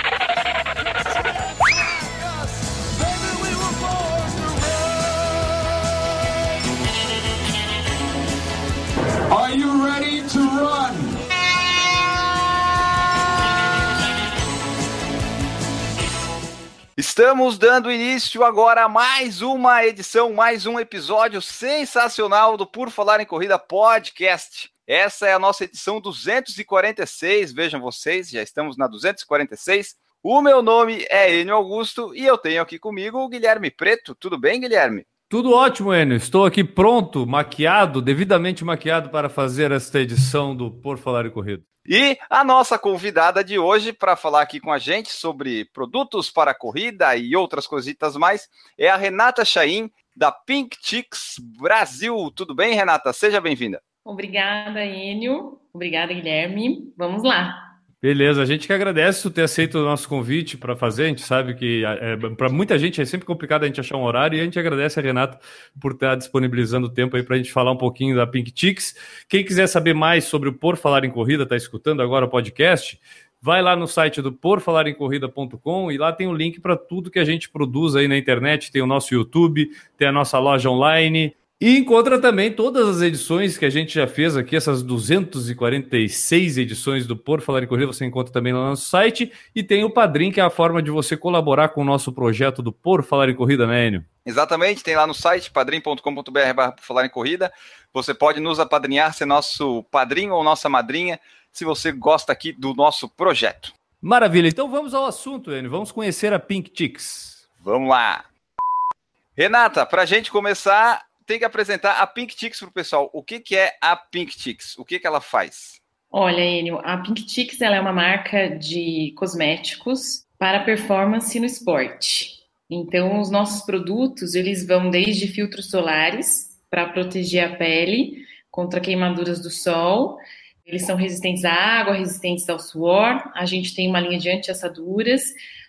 Are you ready to run? Estamos dando início agora a mais uma edição, mais um episódio sensacional do Por Falar em Corrida Podcast. Essa é a nossa edição 246, vejam vocês, já estamos na 246. O meu nome é Enio Augusto e eu tenho aqui comigo o Guilherme Preto. Tudo bem, Guilherme? Tudo ótimo, Enio. Estou aqui pronto, maquiado, devidamente maquiado para fazer esta edição do Por Falar em Corrida. E a nossa convidada de hoje para falar aqui com a gente sobre produtos para corrida e outras coisitas mais é a Renata Chaim, da Pink Chicks Brasil. Tudo bem, Renata? Seja bem-vinda. Obrigada, Enio. Obrigada, Guilherme. Vamos lá. Beleza, a gente que agradece por ter aceito o nosso convite para fazer. A gente sabe que é, para muita gente é sempre complicado a gente achar um horário e a gente agradece a Renata por estar disponibilizando o tempo aí para a gente falar um pouquinho da Pink Chicks. Quem quiser saber mais sobre o Por Falar em Corrida, está escutando agora o podcast, vai lá no site do porfalarencorrida.com e lá tem o link para tudo que a gente produz aí na internet. Tem o nosso YouTube, tem a nossa loja online, e encontra também todas as edições que a gente já fez aqui, essas 246 edições do Por Falar em Corrida, você encontra também lá no nosso site. E tem o Padrim, que é a forma de você colaborar com o nosso projeto do Por Falar em Corrida, né, Enio? Exatamente, tem lá no site padrim.com.br por falar em corrida. Você pode nos apadrinhar, ser nosso padrinho ou nossa madrinha, se você gosta aqui do nosso projeto. Maravilha, então vamos ao assunto, Enio. Vamos conhecer a Pink Chicks. Vamos lá. Renata, para a gente começar, tem que apresentar a Pink Chicks para o pessoal. O que, que é a Pink Chicks? O que, que ela faz? Olha, Enio, a Pink Chicks ela é uma marca de cosméticos para performance no esporte. Então, os nossos produtos, eles vão desde filtros solares para proteger a pele contra queimaduras do sol. Eles são resistentes à água, resistentes ao suor. A gente tem uma linha de anti-assaduras,